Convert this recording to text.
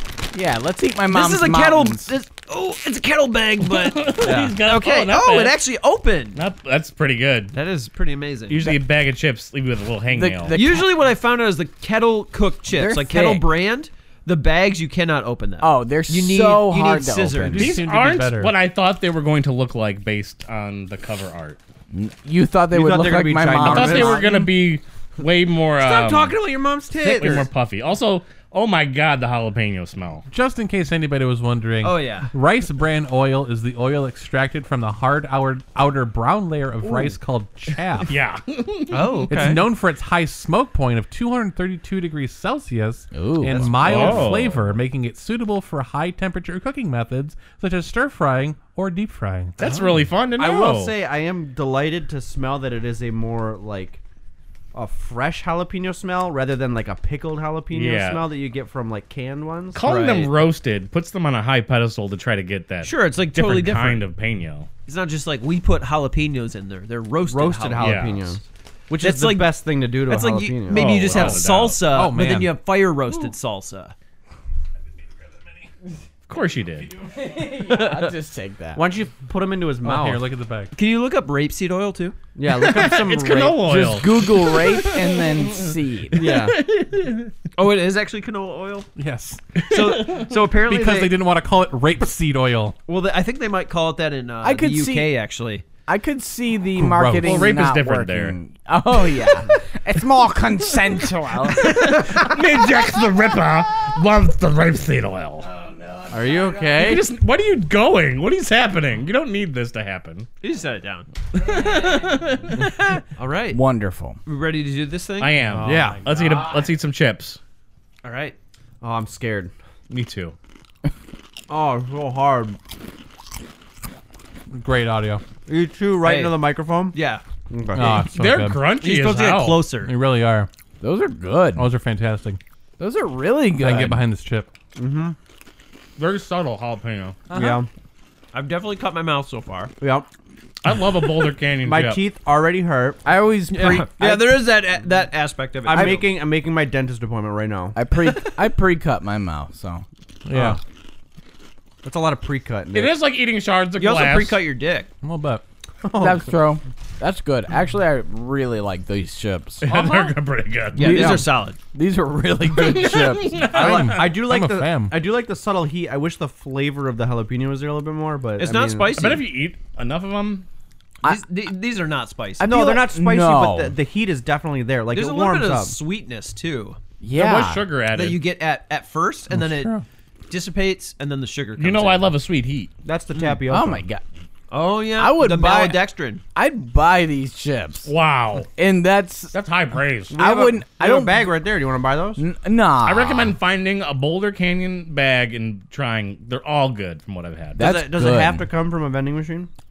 Yeah, let's eat my mom's this is a kettle. mountains. This, oh, it's a kettle bag, but He's got- okay. Oh, not Oh, bad. it actually opened. Not- that's pretty good. That is pretty amazing. Usually a bag of chips leave you with a little hangnail. the- Usually, what I found out is the kettle cooked chips, They're like kettle thick. brand, the bags you cannot open them. Oh, they're you need, so you hard need to scissors. open. These seem to be aren't better. what I thought they were going to look like based on the cover art. you thought they You would thought look they were like gonna my be I ginormous? mom's thought they were mountain? going to be way more. Stop um, talking about your mom's tits. way more puffy. Also, oh my god, the jalapeno smell. Just in case anybody was wondering. Oh, yeah. Rice bran oil is the oil extracted from the hard outer, outer brown layer of rice called chaff. Yeah. Oh, It's known for its high smoke point of 232 degrees Celsius Ooh. and mild cool. flavor, making it suitable for high temperature cooking methods such as stir frying or deep frying. That's really fun to know. I will say I am delighted to smell that it is a more like a fresh jalapeno smell rather than like a pickled jalapeno Yeah. smell that you get from like canned ones. calling them Right. roasted puts them on a high pedestal to try to get that. Sure, it's, like, different totally different. kind of pino. it's not just like we put jalapenos in there; they're roasted. roasted jalapenos. Yeah. jalapenos, which That's is the like- best thing to do to That's a jalapeno. like you, maybe Oh, you just have without a doubt. salsa, Oh, but then man. you have fire roasted salsa. Of course you did. I'll just take that. Why don't you put them into his Oh, mouth? here, look at the bag. Can you look up rapeseed oil too? yeah, look up some. It's rape- canola oil. Just Google rape and then seed. Yeah, Oh, it is actually canola oil. Yes. So, so apparently Because they, they didn't want to call it rapeseed oil. Well, they, I think they might call it that in uh, I could the UK see- actually. I could see the marketing Well, rape is not different working. Oh yeah, it's more consensual. Jack the Ripper loves the rapeseed oil. know. Are you okay? You just, what are you going? What is happening? You don't need this to happen. You just set it down. All right. Wonderful. We ready to do this thing? I am. Oh. Yeah. Let's eat. A, let's eat some chips. All right. Oh, I'm scared. Me too. Oh, it's so hard. Great audio. You chew right Hey. into the microphone. Yeah. Okay. Oh, it's so They're good. crunchy You're as supposed to get hell. They closer. really are. Those are good. Those are fantastic. Those are really I can get good. behind this chip. Very subtle jalapeno. Yeah. Uh-huh. I've definitely cut my mouth so far. Yeah. I love a Boulder Canyon. My chip. teeth already hurt. I always pre- yeah, there is that that aspect of it. I'm making I'm making my dentist appointment right now. Uh, I pre I pre cut my mouth, so Yeah. That's a lot of pre-cut. It Nick. is like eating shards of You also glass. pre-cut your dick. A little bit. that's true. That's good. Actually, I really like these chips. Yeah, they're good- pretty good. Yeah, these Yeah. are solid. These are really good chips. I, like, I do like I'm a the fan. I do like the subtle heat. I wish the flavor of the jalapeno was there a little bit more, but It's I not mean- I spicy. bet if you eat enough of them, these, the- these are not spicy. I No, feel they're like- not spicy, No. but the, the heat is definitely there. Like There's it a little warms bit of up. sweetness too Yeah. Ah, there was sugar added. that you get at at first, and then it dissipates, and then the sugar. Comes You know in. I love a sweet heat. That's the tapioca. Oh my god. Oh yeah, I would the buy- maltodextrin. I'd buy these chips, Wow, and that's that's high praise. I wouldn't. I I have don't Mm. a bag right there. Do you want to buy those? N- nah. I recommend finding a Boulder Canyon bag and trying. They're all good from what I've had. That's does it, does good. it have to come from a vending machine?